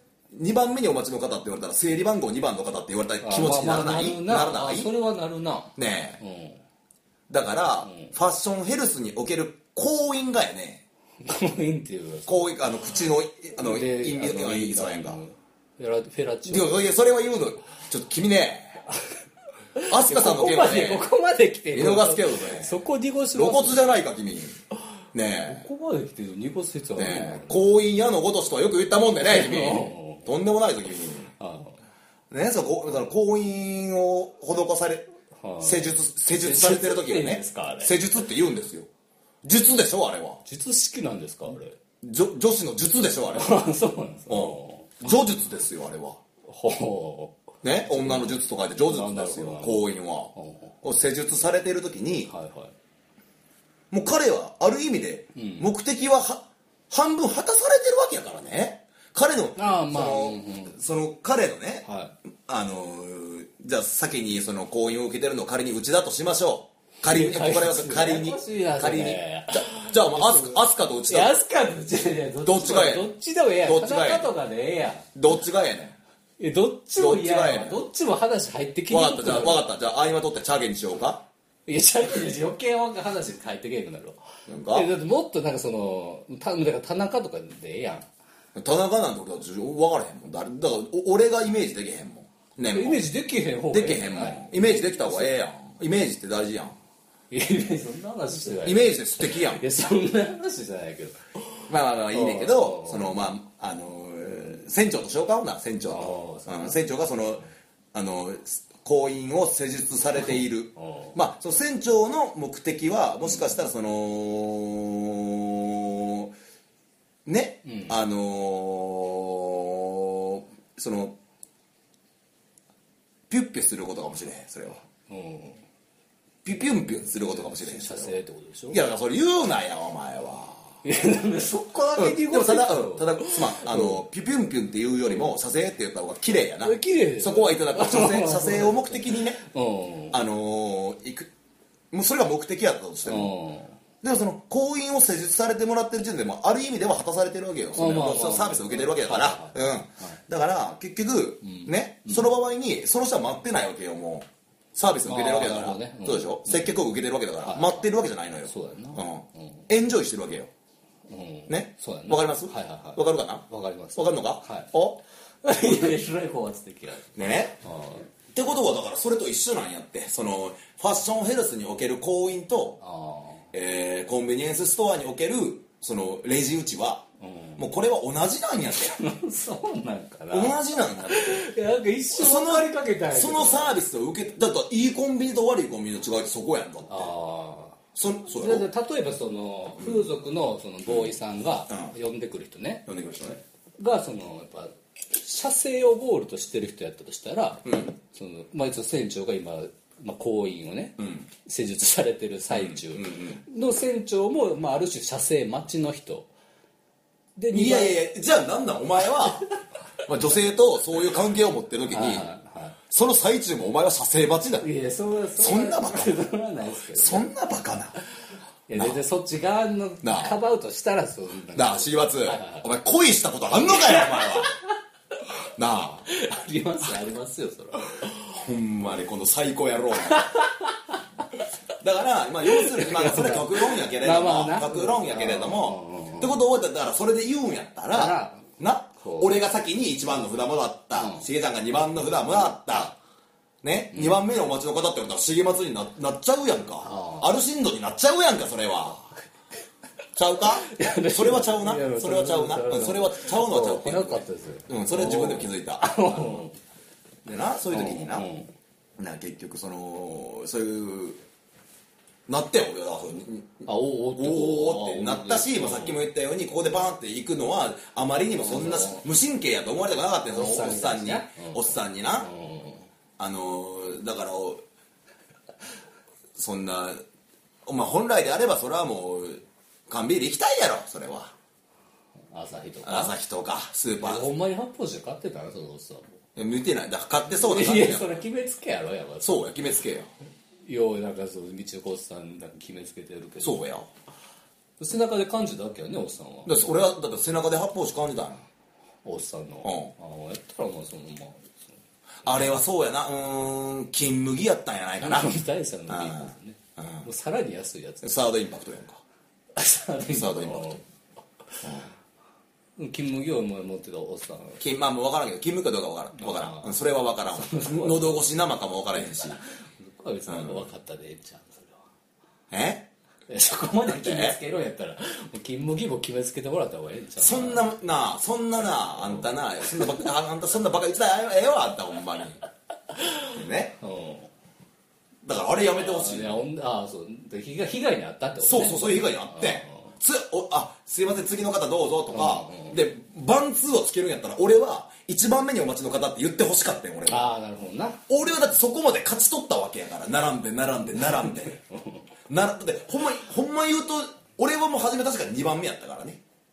2番目にお待ちの方って言われたら整理番号2番の方って言われたら気持ちにならない、あまあまあならななあいそれはなるなねえうんだから、ファッションヘルスにおける行員がやねごめんっていう行員あの口のあのでインあビのインそうやんかあのフェラフェラチでオもいやそれは言うのちょっと君ね アスカさんの件はねここまで来て見逃すけどねそこ濁し露ます骨じゃないか君ねここまで来てる濁す説はえなねえい婚姻矢のごとしとはよく言ったもんでね う君とんでもないぞ君あねそこその婚姻を施されはい施術施術されてる時は施術って言うんねですかあれ施術って言うんですよ術でしょあれは術式なんですかあれ女女子の術でし ょあれ はあそうなんですかうん女術ですよあれはほうね女の術と書いて女術ですよなんだろ婚姻はこう施術されてる時にはいはいもう彼はある意味で目的はは半分果たされてるわけやからね彼のああまあその,、うんその彼のね、はあのーじゃあ先にその婚姻を受けてるのを仮にうちだとしましょう仮にいやこれは仮にややこしいな仮にそじれゃじゃあ、まあ、アスカアスカとうちいやだアスカのうちでねどっちがええどっちでもええやんどっちがええ田中とかでええやんどっちがええねんえどっちも嫌やわどどっちも話入ってき分にかったくくじゃなある分かったじゃあ合間取ってチャゲにしようかいやちゃうけど余計わか話入ってけなくなるわなんかえだってもっとなんかそのただから田中とかでええやん田中なんて俺だって分からへんもん誰だからお俺がイメージできへんもんねんイもメんージできへん方がでええきへんもん、イメージできた方がええやんイメージって大事やんいやイメージそんな話してないイいメージで素敵やんやそんな話じゃないけどまあまあまあいいねんけうどんそのまああのー船長としようかほんなら船長とあーそううん船長がそのあのーす行員を施術されているおまあその船長の目的はもしかしたらそのね、あのーそのピュッピュすることかもしれへんそれはうんピュピュンピュンすることかもしれへんそ射れは精ってことでしょいやだからそれ言うなやお前はいやなんでそこだけで言うこもとたでだしょうんただすまんあのピュピュンピュンって言うよりも射精って言った方が綺麗やなえ綺麗そこはいただく射精射精を目的にねうんあのー、行くもうそれが目的やったとしてうも、んでもその行員を施術されてもらってる時点でもうある意味では果たされてるわけよ、それまあまあそのサービスを受けてるわけだから、うんだから結局、ねその場合にその人は待ってないわけよもうサービスを受けてるわけだかあら、ーなるほどねうんそうでしょ接客を受けてるわけだから、待ってるわけじゃないのよそうだよなうんエンジョイしてるわけようんねそうやなわかりますはいはいはいわかるかなわかりますわかるのか、はいおいや白い方は素敵やねってことはだからそれと一緒なんやってそのファッションヘルスにおける行員とああえーコンビニエンスストアにおけるそのレジ打ちは、もうこれは同じなん やってそうなんかな同じなんやっていやなんか一瞬その終わりかけたんやけどそのサービスを受けだっていいコンビニと悪いコンビニの違いってそこやんかああそそうそれやでろ例えばその風俗のそのボーイさんがう呼んでくる人ね呼んできましたねがそのやっぱ射精をゴールとしてる人やったとしたら、そのまあ、一応船長が今、まあ、行員をね、施術されてる最中の船長も、まあ、ある種射精待ちの人でいやいやいやじゃあなんなんお前 はまあ女性とそういう関係を持ってる時はいにはその最中もお前は射精待ちだいやいやそそんなバカそんなないですけどそんなバカないや全然そっち側のなあかばうとしたらそんななあ C ツお前恋したことあんのかよお前 はなあありますありますよそれはほんまにこの最高野郎 だから、まあ、要するに、まあ、それ極論やけれどまもあまあな極論やけれどもってことをだからそれで言うんやっただかららなそう俺が先に1番の札もらったしげちゃんが2番の札もらったね、2番目のお待ちの方って言ったら重松にななっちゃうやんかアルシンドになっちゃうやんかそれはちゃうかそれはちゃうないやそれはちゃうなうんそれはちゃうのはちゃうっていう早かったですようん、それは自分でも気づいたでなそういう時になな結局そのそういうなって俺はそうにあおおっておおってなったし、まあ、さっきも言ったようにここでバーンって行くのはあまりにもそんなし無神経やと思われたくなかったよそのおっおっささんんににおっさんになあのーだからおそんなお前本来であればそれはもう缶ビール行きたいやろそれは朝日とか朝日とかスーパーほんまに発泡酒買ってたのそのおっさんも見てないだから買ってそうだからいやそれ決めつけやろやばそうや決めつけよようなんかその道のコースさんなんか決めつけてるけどそうやだう背中で感じたわけよねおっさんはって俺はだって背中で発泡酒感じたのおっさんのああやったらもうそのまああれはそうやなうーん金麦やったんやない かなその第三のビールですねもうさらに安いやつサードインパクトやんかササードインパクトの金麦を持ってたおっさん金まあもう分からんけど金麦かどうか分からん分からん うんそれは分からん喉越し生かも分からへん しあ別に分かったでええんちゃうそれはええそこまで決めつけろやったらもう金麦も決めつけてもらった方がええんちゃうそんななあそんななああんたなそんなばっかああんたそんなバカ言ってたらええわあんたほんまにねうんだからあれやめてほしいいやほんでああそうで被害被害に遭ったってことそうねそうそういう被害があってつおあすいません次の方どうぞとか、うんでバンツーをつけるんやったら俺は1番目にお待ちの方って言ってほしかったよ俺はああなるほどな俺はだってそこまで勝ち取ったわけやから並んで並んで並んでなだってほんまにほんま言うと俺はもう初め確か2番目やったからね